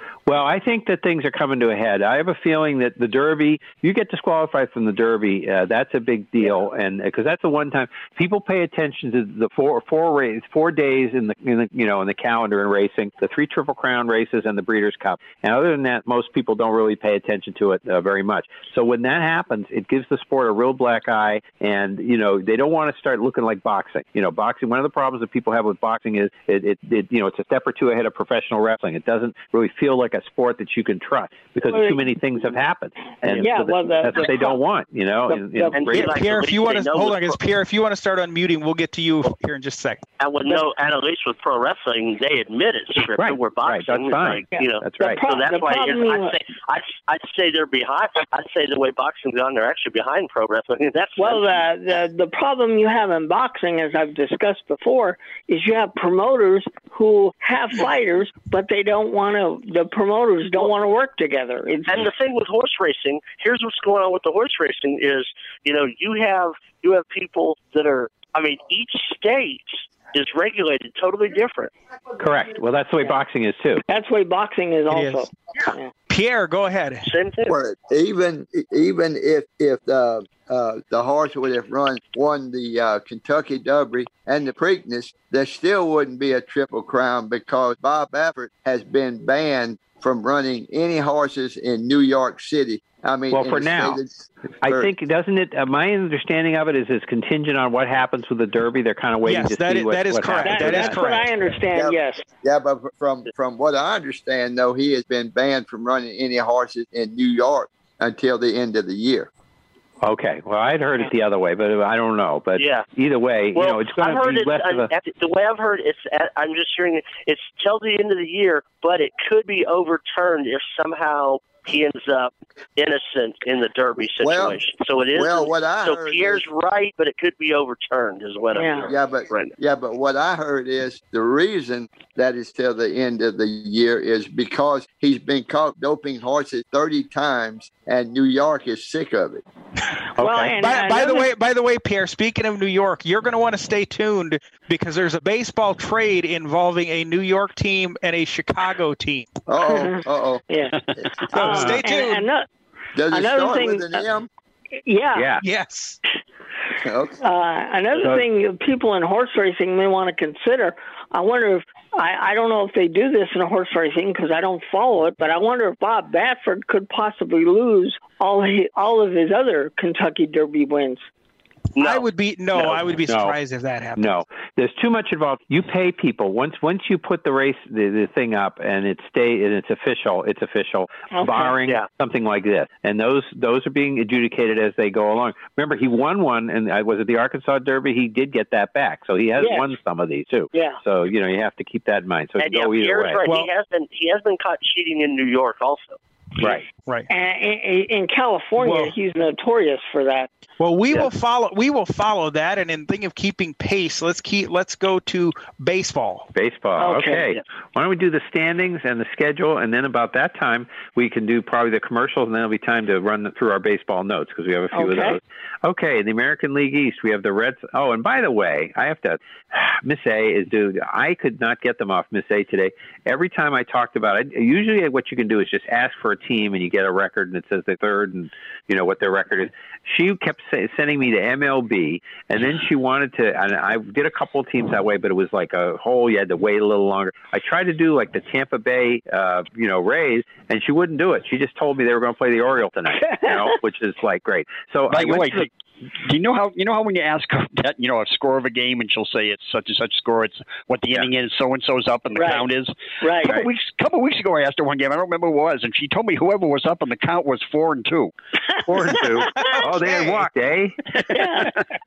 Well, I think that things are coming to a head. I have a feeling that the Derby, you get disqualified from the Derby, uh, that's a big deal, and because that's the one time people pay attention to the four four race four days in the, in the you know in the calendar in racing, the three Triple Crown races and the Breeders' Cup. And other than that, most people don't really pay attention to it uh, very much. So when that happens, it gives the sport a real black eye, and you know they don't want to start looking like boxing. You know, boxing. One of the problems that people have with boxing is it, it, it you know it's a step or two ahead of professional wrestling. It doesn't really feel like a sport that you can trust because Well, too many things have happened, and Yeah, so that- well, the- that's what the they don't want. You know, the- in- in And racing. Pierre, if you want to hold on, because Pierre, if you want to start unmuting, we'll get to you here in just a second. And with no, and at least with pro wrestling, they admit it's scripted. Right, We're right, boxing. that's fine. Like, you know, That's right. pro- so that's why I'd say I'd, I'd say they're behind. I'd say the way boxing's gone, they're actually behind pro wrestling. That's Well, the, the the problem you have in boxing, as I've discussed before, is you have promoters who have fighters, but they don't want to. The promoters don't want to work together. It's, And the thing with horse racing, here's what's going on with the horse racing is, you know, you have you have people that are. I mean, each state is regulated totally different. Correct. Well, that's the way boxing is too. that's the way boxing is It also. is. Yeah. Pierre, go ahead. Same thing. Well, even even if if the uh, the horse would have run won the uh, Kentucky Derby and the Preakness, there still wouldn't be a Triple Crown because Bob Baffert has been banned from running any horses in New York City. I mean, Well, for now. I think doesn't it? Uh, my understanding of it is it's contingent on what happens with the Derby. They're kind of waiting Yes, to that see is- what, that is what correct. happens That, with is that's that. what I understand. Yeah. Yes. Yeah, but from from what I understand, though, he has been banned from running any horses in New York until the end of the year. Okay. Well, I'd heard it the other way, but I don't know. But Yeah. either way, Well, you know, it's going to be it. less of uh, a. at- the way I've heard it's. At, I'm just hearing it. It's till the end of the year, but it could be overturned if somehow he ends up innocent in the Derby Well- situation. so it is. well, what I so heard Pierre's right, but it could be overturned, is what Yeah. I'm hearing. Yeah, but Right. yeah, but what I heard is the reason that is till the end of the year is because he's been caught doping horses thirty times, and New York is sick of it. Well, Okay. and By, by the way, by the way, Pierre. Speaking of New York, you're going to want to stay tuned because there's a baseball trade involving a New York team and a Chicago team. Uh oh, uh oh. yeah. So Uh, stay tuned. and no- Does it Another start thing- with an M? yeah. Yeah. yes. Okay. Uh, another So- thing people in horse racing may want to consider, I wonder if I, I don't know if they do this in horse racing because I don't follow it, but I wonder if Bob Baffert could possibly lose all his, all of his other Kentucky Derby wins. No. I would be no, No, I would be no. surprised if that happened. No, there's too much involved. You pay people once once you put the race the, the thing up and it stay and it's official. It's official, Okay. barring Yeah. something like this. And those those are being adjudicated as they go along. Remember, he won one, and uh, was it the Arkansas Derby? He did get that back, so he has Yes. won some of these too. Yeah. So you know you have to keep that in mind. So it and can yeah, go either way. right. Well- he has been he has been caught cheating in New York also. Right. Right. And in, in California, Well- he's notorious for that. Well, we Yeah. will follow. We will follow that, and in thing of keeping pace, let's keep. Let's go to baseball. Baseball. Okay. Okay. Why don't we do the standings and the schedule, and then about that time we can do probably the commercials, and then it'll be time to run through our baseball notes because we have a few of those. Okay. In the American League East, we have the Reds. Oh, and by the way, I have to. Miss A is dude. I could not get them off Miss A today. Every time I talked about it, usually what you can do is just ask for a team, and you get a record, and it says they're third, and you know what their record is. She kept say, sending me to MLB, and then she wanted to. And I did a couple of teams that way, but it was like a whole. You had to wait a little longer. I tried to do like the Tampa Bay, uh, you know, Rays, and she wouldn't do it. She just told me they were going to play the Orioles tonight, you know, which is like great. So By I went way, to do you know how you know how when you ask that you know a score of a game and she'll say it's such and such score, it's what the inning is, so and so's up and the Right. count is. Right. A couple weeks, couple weeks ago, I asked her one game. I don't remember what it was, and she told me whoever was up and the count was four and two. four and two. Oh, they had walked, eh?